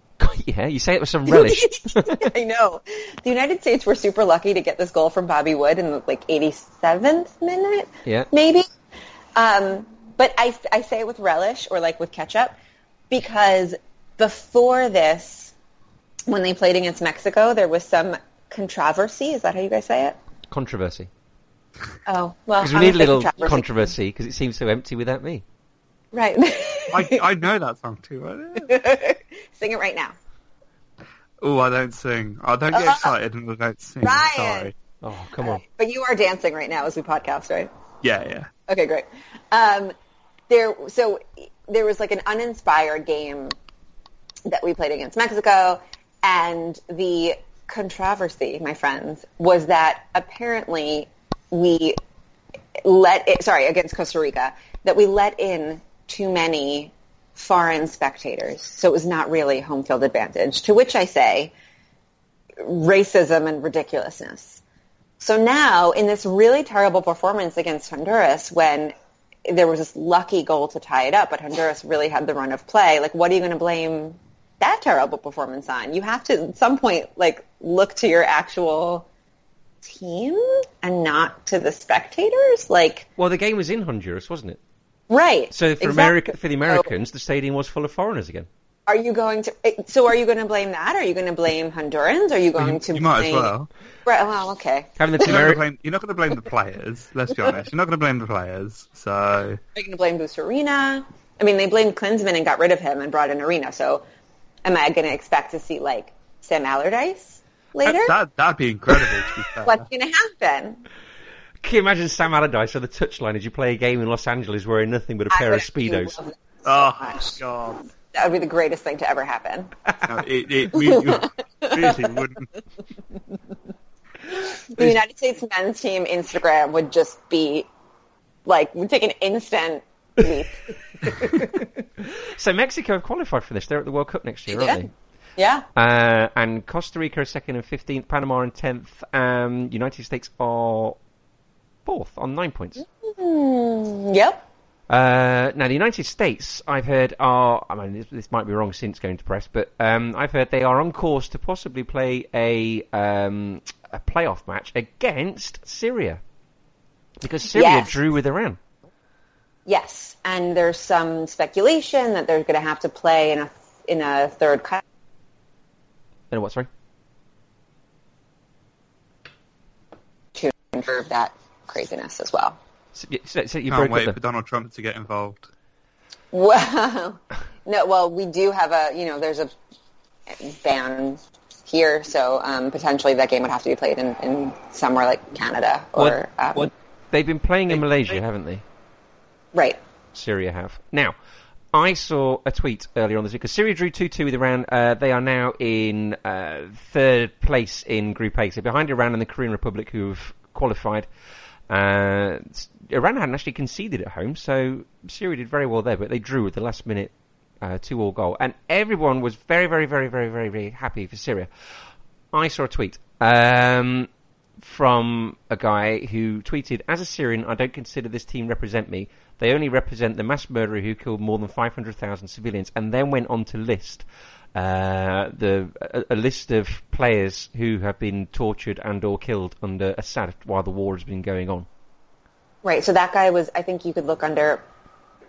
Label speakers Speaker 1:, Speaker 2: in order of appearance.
Speaker 1: yeah, you say it with some relish.
Speaker 2: I know. The United States were super lucky to get this goal from Bobby Wood in like 87th minute,
Speaker 1: Yeah.
Speaker 2: maybe. Um, but I, I say it with relish or like with ketchup because before this, when they played against Mexico, there was some controversy. Is that how you guys say it?
Speaker 1: controversy.
Speaker 2: Oh, well,
Speaker 1: Because
Speaker 2: I'm
Speaker 1: we need a
Speaker 2: gonna say
Speaker 1: little controversy because it seems so empty without me.
Speaker 2: Right.
Speaker 3: I, I know that song too.
Speaker 2: Sing it right now.
Speaker 3: Oh, I don't sing. I don't get excited and I don't sing.
Speaker 2: Ryan.
Speaker 3: Sorry.
Speaker 1: Oh, come on.
Speaker 2: But you are dancing right now as we podcast, right?
Speaker 3: Yeah, yeah.
Speaker 2: Okay, great. Um, there, so there was like an uninspired game that we played against Mexico, and the controversy, my friends, was that apparently we let it, sorry against Costa Rica that we let in too many foreign spectators, so it was not really home field advantage. To which I say, racism and ridiculousness. So now, in this really terrible performance against Honduras, when there was this lucky goal to tie it up, but Honduras really had the run of play, like, what are you going to blame that terrible performance on? You have to, at some point, like, look to your actual team and not to the spectators. Like,
Speaker 1: Well, the game was in Honduras, wasn't it?
Speaker 2: right.
Speaker 1: So for
Speaker 2: Exactly.
Speaker 1: America, for the
Speaker 2: So
Speaker 1: Americans, the stadium was full of foreigners again.
Speaker 2: are you going to, eh, so are you going to blame that? Are you going to blame Hondurans? Are you going to
Speaker 3: You might as
Speaker 2: blame-
Speaker 3: well.
Speaker 2: Right, well, okay.
Speaker 1: Having the two
Speaker 3: You're not,
Speaker 1: Ameri-
Speaker 3: gonna blame, you're not going to blame the players. Let's be honest. You're not going to blame the players. So
Speaker 2: Are you going to blame Busarina? I mean, they blamed Klinsman and got rid of him and brought in Arena. So, am I going to expect to see like Sam Allardyce later?
Speaker 3: that that'd be incredible. To be fair.
Speaker 2: What's going to happen?
Speaker 1: Can you imagine Sam Allardyce on the touchline as you play a game in Los Angeles wearing nothing but a
Speaker 2: I
Speaker 1: pair
Speaker 2: would
Speaker 1: of
Speaker 2: actually
Speaker 1: speedos?
Speaker 2: love that.
Speaker 3: Oh God!
Speaker 2: That would be the greatest thing to ever happen.
Speaker 3: No, it, it really, really wouldn't.
Speaker 2: The United States men's team Instagram would just be like would take an instant leap.
Speaker 1: So Mexico have qualified for this. They're at the World Cup next year, aren't
Speaker 2: Yeah.
Speaker 1: they?
Speaker 2: Yeah.
Speaker 1: Uh, and Costa Rica are second and 15th, Panama and 10th, um, United States are fourth on nine points.
Speaker 2: Hmm, yep.
Speaker 1: Uh, now, the United States, I've heard, are. I mean, this, this might be wrong since going to press, but um, I've heard they are on course to possibly play a, um, a playoff match against Syria. Because Syria
Speaker 2: Yes.
Speaker 1: drew with Iran.
Speaker 2: Yes, and there's some speculation that they're going to have to play in a in a third country.
Speaker 1: You know what, sorry?
Speaker 2: to curb that craziness as well.
Speaker 1: So, yeah, so- so you
Speaker 3: Can't
Speaker 1: broke
Speaker 3: wait
Speaker 1: up
Speaker 3: for
Speaker 1: the-
Speaker 3: Donald Trump to get involved.
Speaker 2: Well, no, well, we do have a, you know, there's a ban here, so um, potentially that game would have to be played in, in somewhere like Canada or
Speaker 1: What-
Speaker 2: um,
Speaker 1: what- They've been playing in Malaysia, haven't they?
Speaker 2: right.
Speaker 1: Syria have. Now, I saw a tweet earlier on this week because Syria drew 2 2 with Iran. Uh, they are now in uh, third place in Group A. So behind Iran and the Korean Republic, who've qualified. Uh, s- Iran hadn't actually conceded at home, so Syria did very well there, but they drew with the last minute uh, 2 all goal. And everyone was very, very, very, very, very, very happy for Syria. I saw a tweet. Um, from a guy who tweeted, "As a Syrian, I don't consider this team represent me. They only represent the mass murderer who killed more than 500,000 civilians." And then went on to list uh, the a, a list of players who have been tortured and or killed under Assad while the war has been going on.
Speaker 2: Right. So that guy was. I think you could look under.